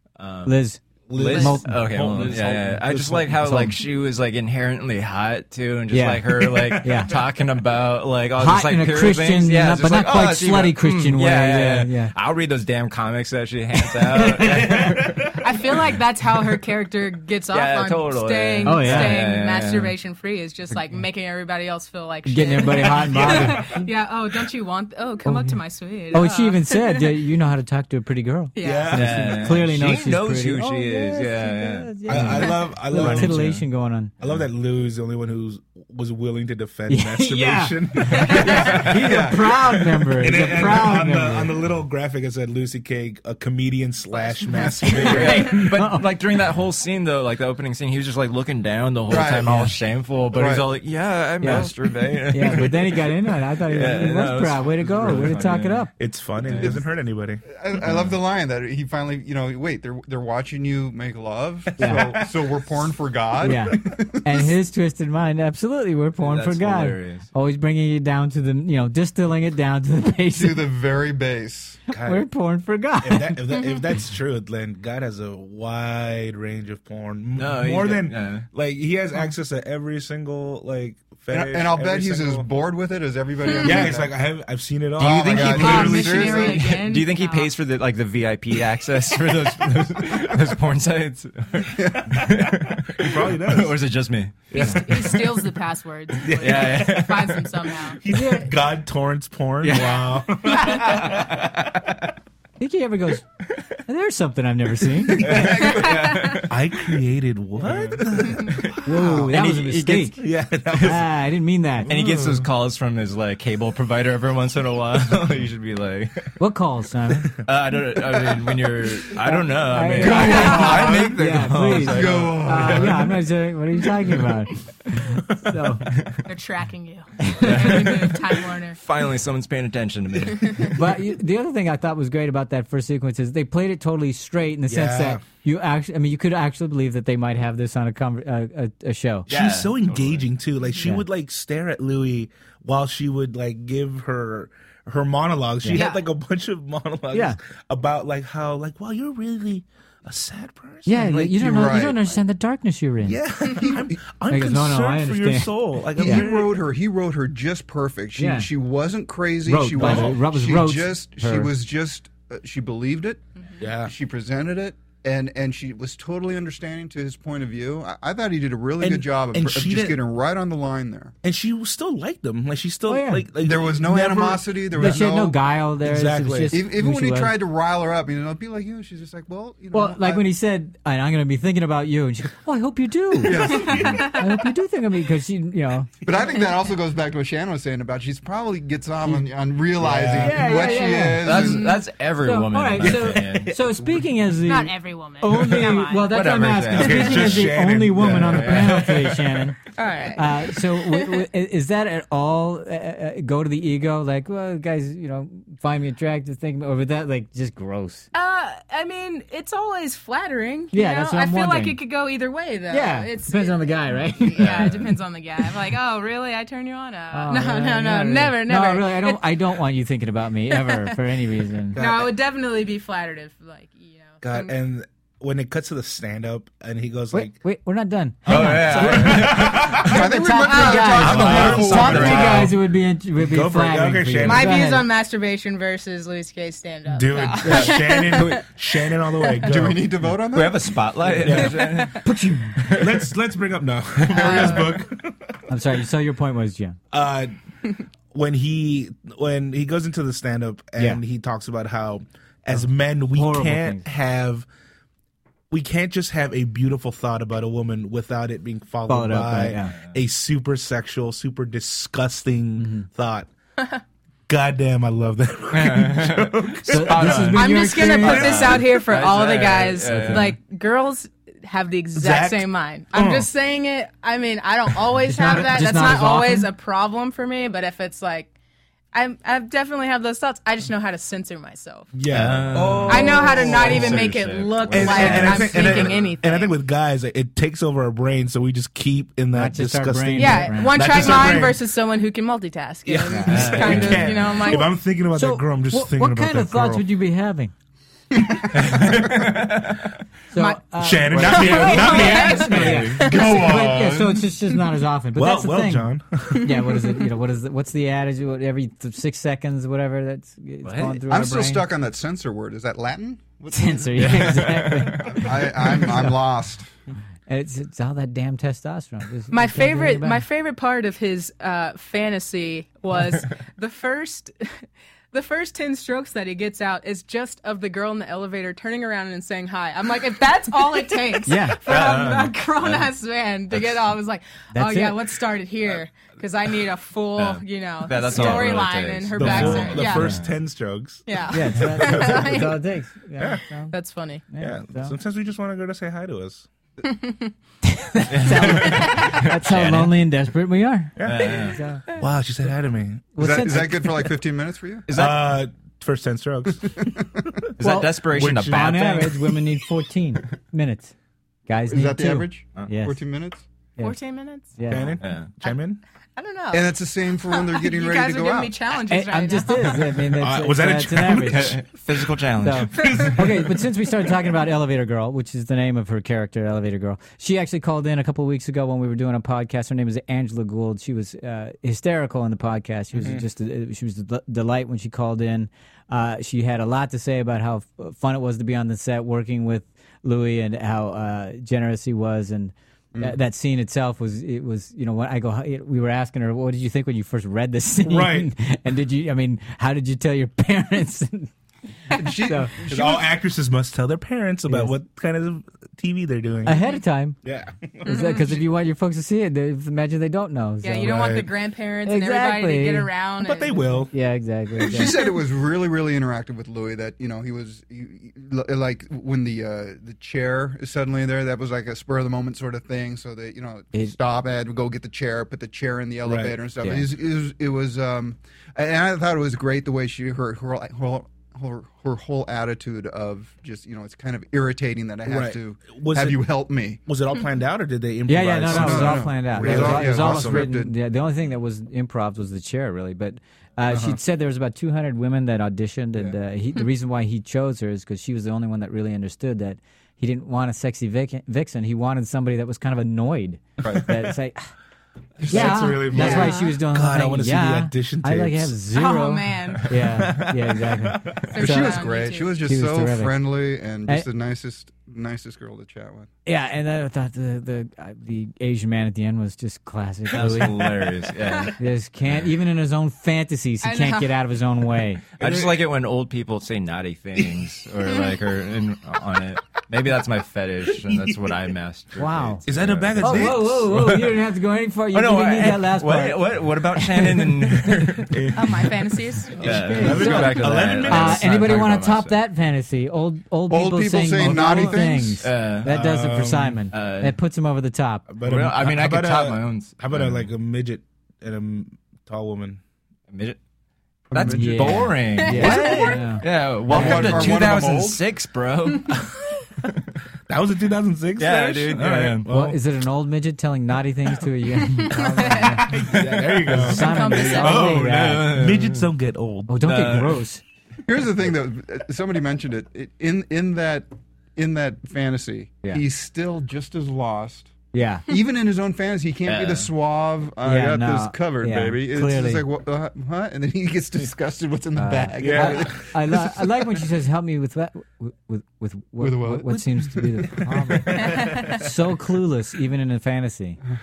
Liz. Liz. Moulton. Okay, Moulton. Moulton. Liz Yeah, yeah, yeah. Moulton. I Liz just like how Moulton. like she was like inherently hot too, and just Yeah. like her like Yeah. talking about like all Hot just, like, in a pure Christian, things. not- just oh, but not quite that's even- slutty Christian way. hmm, Yeah, Yeah, yeah, yeah. I'll read those damn comics that she hands out. yeah, I feel like that's how her character gets off Yeah, on totally. staying, Oh, yeah. staying Yeah, yeah, yeah. masturbation free is just like making everybody else feel like shit. Getting everybody hot and bothered. yeah. Oh, don't you want? Oh, come up to my suite. Oh, and she Ah. even said, yeah, "You know how to talk to a pretty girl." yeah, Yeah. yeah. Clearly she knows she's who pretty. she Oh, is. yes, yeah, she yeah. does, I, I love I Little love titillation going on. I love that Lou is the only one who was willing to defend masturbation. He's a proud member. He's And, a and proud on, the, on member. the little graphic, it said Lucy Cake, a comedian slash masturbator. But like during that whole scene though, like the opening scene, he was just like looking down the whole Right, time, yeah. all shameful. But he's Right. all like, "Yeah, I Yeah. masturbate." Yeah, but then he got into it. I thought he was, Yeah, he was no, it's proud. Way to go. Oh, really Way to funny, talk it yeah. up. it's fun and it doesn't hurt anybody. I, I love the line that he finally, you know, wait, they're they're watching you make love, Yeah. so so we're porn for God. Yeah, and his twisted mind. Absolutely, we're porn for That's God. hilarious. Always bringing it down to the, you know, distilling it down to the to basic. the very base. God, We're porn for God. if, that, if, that, if that's true, then God has a wide range of porn. M- No, he's more got- than yeah. like he has access to every single like And, I- fetish. and I'll every bet he's single- as bored with it as everybody. else. Yeah, it's like I have I've seen it all. you Oh my think he God, bought literally, missionary seriously. Missionary again. Do you think he No. pays for the like the VIP access for those those, those porn sites? He probably does. or is it just me? He, st- he steals the passwords. yeah, yeah. Finds them somehow. He's God torrents porn. Wow. I think he ever goes. There's something I've never seen. I created what? Whoa, that And was a he- he mistake. gets- yeah. That was, ah, I didn't mean that. And he gets those calls from his like cable provider every once in a while. you should be like, What calls, Simon? uh, I don't. I mean, when you're, I don't know. I mean, Go I, Oh, I on. make the yeah, calls. please. I Go don't- on. Uh, yeah, I'm not sure. What are you talking about? So, They're tracking you. Time Warner. Finally, someone's paying attention to me. but you, the other thing I thought was great about that first sequence is they played it totally straight in the sense Yeah. that you actually, I mean, you could actually believe that they might have this on a conver- uh, a, a show. She Yeah, was so engaging too. Like she would like stare at Louis while she would like give her her monologues. She Yeah. had like a bunch of monologues Yeah. about like how like wow you're really a sad person. Yeah, like, you don't know. You right. don't understand the darkness you're in. yeah. I'm, I'm He goes, concerned "No, no, I for your understand." soul. Like I'm He very- wrote her. He wrote her just perfect. She Yeah. she wasn't crazy. Wrote, she by was. the way. Rob was she wrote just. She her. Mm-hmm. was just. Uh, she believed it. yeah. She presented it, and and she was totally understanding to his point of view. I, I thought he did a really And- good job of, and of she just didn't- getting right on the line there. And she was still liked him. Like she still Oh, yeah. like, like There was no never- animosity. There But was she had no guile there. It's- it's Exactly. just Even, even who when she he was. tried to rile her up, you know, be like you, she's just like, well, you know, Well, like I- when he said, and I'm going to be thinking about you. And she goes, Oh, I hope you do. I hope you do think of me because she, you know. But I think that also goes back to what Shannon was saying about she's probably gets off on, on realizing Yeah, yeah, what yeah, she yeah. is. That's and- that's every So, all woman. in right. my So, opinion. so speaking as the Not every woman. only, Come on. Oh, well, that's what I'm Whatever, asking. Shannon. Speaking It's as just the Shannon. only woman on the Yeah. panel today, Shannon. All right. Uh, so, w- w- is that at all uh, uh, go to the ego? Like, well, guys, you know, find me attractive, think over that, like, just gross. Uh, I mean, it's always flattering. you Yeah, know? that's what I I'm feel like wondering. it could go either way, though. yeah, it's depends on the guy, right? yeah, it depends on the guy. I'm like, oh, really? I turn you on? Uh, Oh, no, yeah, no, no, really. never, never. No, really, I don't. I don't want you thinking about me ever for any reason. No, I would definitely be flattered if, like, you know. God, some- and when it cuts to the stand up and he goes Wait, like, wait, we're not done. Oh yeah. I think Top we're three guys. I'm a Top wonderful three wonder. guys who would be in, would be Go for it, flagging okay, for you. Shannon. My Go views ahead. on masturbation versus Louis C.K. stand up. dude, Shannon, Shannon all the way. Go. Do we need to vote on that? we have a spotlight. let's let's bring up no America's book. I'm sorry. So your point was, Jim. uh, when he when he goes into the stand up and Yeah. Oh, he talks about how as men we Horrible can't things. have we can't just have a beautiful thought about a woman without it being followed, Followed by, up by- yeah. a super sexual, super disgusting Mm-hmm. thought. Goddamn, I love that. So this has on. been Uh, I'm your just gonna put experience? this out here for all the yeah, guys. yeah, yeah. Like girls have the exact Exact- same mind. I'm Uh. just saying it. I mean, I don't Oh. always Just not- have that. just That's not not, as always often? a problem for me. But if it's like, I'm I definitely have those thoughts. I just know how to censor myself. yeah. Uh, I Oh, know how to not even make it censorship. look And- like and- and I Oh I'm think- and I- thinking anything. And I think with guys, it, it takes over our brain, so we just keep in that Not just our disgusting. brain, yeah, Right. one Not track just our mind brain. versus someone who can multitask. Yeah, just Yeah. kind You of, can't. you know, I'm if like, I'm thinking about that girl, I'm just wh- what, thinking about kind that of thoughts girl. would you be having? so, My- uh, Shannon, not me, not me. yeah. Go But, yeah, on. so it's just, just not as often. But Well, that's the well, thing. John. yeah, what is it? You know, what is it? What's the adage? What, every th- six seconds, whatever. That's it's What? going through. I'm our still brain. stuck on that censor word. Is that Latin? What's- Tensor, yeah, exactly. I, I'm, I'm lost. and it's, it's all that damn testosterone. Just- My you can't do anything favorite, about my it. favorite part of his uh, fantasy was the first, the first ten strokes that he gets out is just of the girl in the elevator turning around and saying hi. I'm like, if that's all it takes, Yeah. for a, a grown ass man to get off, I was like, oh That's yeah, it. let's start it here because I need a full, you know, Yeah, that's all it really storyline takes. and her The, back. full- story. the yeah. first ten strokes. yeah, Yeah, it's, that, that's, that's all it takes. Yeah. so, that's funny. Yeah. yeah, so. Sometimes we just want a girl to say hi to us. That's how lonely and desperate we are. So- Wow, she said hi to me. Is Well, that, since- is that good for like 15 minutes for you? Is that, uh, first ten strokes. is that desperation a which- bad on thing? average, women need 14 minutes. Guys Is need that the two. average? Oh, Yes. 14 minutes? Yeah. Fourteen minutes? Yeah. Shannon, Yeah. chime in. I don't know. And that's the same for when they're getting you ready guys to are go giving out. me challenges I, right I'm now. just is. I mean, it's, Uh, was that a it's, uh, it's an average. Physical challenge. So, okay, but since we started talking about Elevator Girl, which is the name of her character, Elevator Girl, she actually called in a couple of weeks ago when we were doing a podcast. Her name is Angela Gould. She was uh, hysterical in the podcast. She was Mm-hmm. just a, she was a del- delight when she called in. Uh, she had a lot to say about how f- fun it was to be on the set working with Louis and how uh, generous he was and. Mm. That, that scene itself was it was you know when I go we were asking her what did you think when you first read the scene Right. and did you I mean how did you tell your parents She, So- Because all actresses must tell their parents about Yes. Uh, what kind of TV they're doing. ahead of time yeah. Because if you want your folks to see it, they imagine they don't know. yeah, so- you don't want the Right. grandparents and everybody to Exactly. get around. But and- they will. Yeah, exactly. she exactly. said it was really, really interactive with Louis. That you know he was he, he- like when the uh, the chair is suddenly there. That was like a spur of the moment sort of thing. So that you know It- stop Ed, go get the chair, put the chair in the elevator and stuff. Yeah. It, was, it was it was um, and I thought it was great the way she her her whole. Her, her whole attitude of just you know it's kind of irritating that I have Right. to Was have it- you help me. Was it all planned out or did they yeah, improvise? yeah, no, no, it was No, all no. planned out. It was It was, all- all- it was yeah, almost awesome. written. Yeah, the only thing that was improv was the chair, really. But uh, she said there was about 200 women that auditioned, and uh, he, the reason why he chose her is because she was the only one that really understood that he didn't want a sexy vic- vixen. He wanted somebody that was kind of annoyed. Right. That's like, yeah, that's, really why funny. she was doing. the God, I thing, wanna see the yeah, audition I like tapes. have zero. Oh man. Yeah, yeah, exactly. But She So- was great. She was just She was so terrific. friendly and just I- the nicest nicest girl to chat with. Yeah, and then I thought the the uh, the Asian man at the end was just classic. That was Louis. hilarious. Yeah. just can't even in his own fantasies he I know. can't get out of his own way. I just like it when old people say naughty things or like are in, on it. Maybe that's my fetish and that's what I master. Wow. Is that a bag of Oh, dicks? whoa, whoa, whoa! You didn't have to go any further. You Oh, no, didn't need I- that last what, part. What, what about Shannon and her? Oh, my fantasies. Yeah, let's go back to that. 11 minutes? Uh, Let's not anybody talk want about to top myself. that fantasy? Old old, Old people saying, saying old naughty things? Uh, that does it for Simon. uh, that puts him over the top. But Well, I mean, I could uh, top my own. How about a, like a midget and a m- tall woman? midget? That's midget. boring. Yeah. Yeah, welcome one- or one to of them old? 2006, bro. That was in 2006. Yeah, Ash? dude, All right. yeah. Well, Well, is it an old midget telling naughty things to a young? yeah, there you go. Simon, Encompassing. you're Oh, all over that. Midgets don't get old. Oh, don't No. get gross. Here's the thing, though. Somebody mentioned it. it in in that in that fantasy, Yeah. he's still just as lost. Yeah. Even in his own fantasy, he can't be Yeah. the suave. I Yeah, got no, this covered, yeah, baby. It's clearly. Uh, just like, what, uh, huh? And then he gets disgusted. What's in the bag? yeah. I, I, li- I like when she says, "Help me with that, with with with what, With what? what, seems to be the problem." so clueless, even in a fantasy,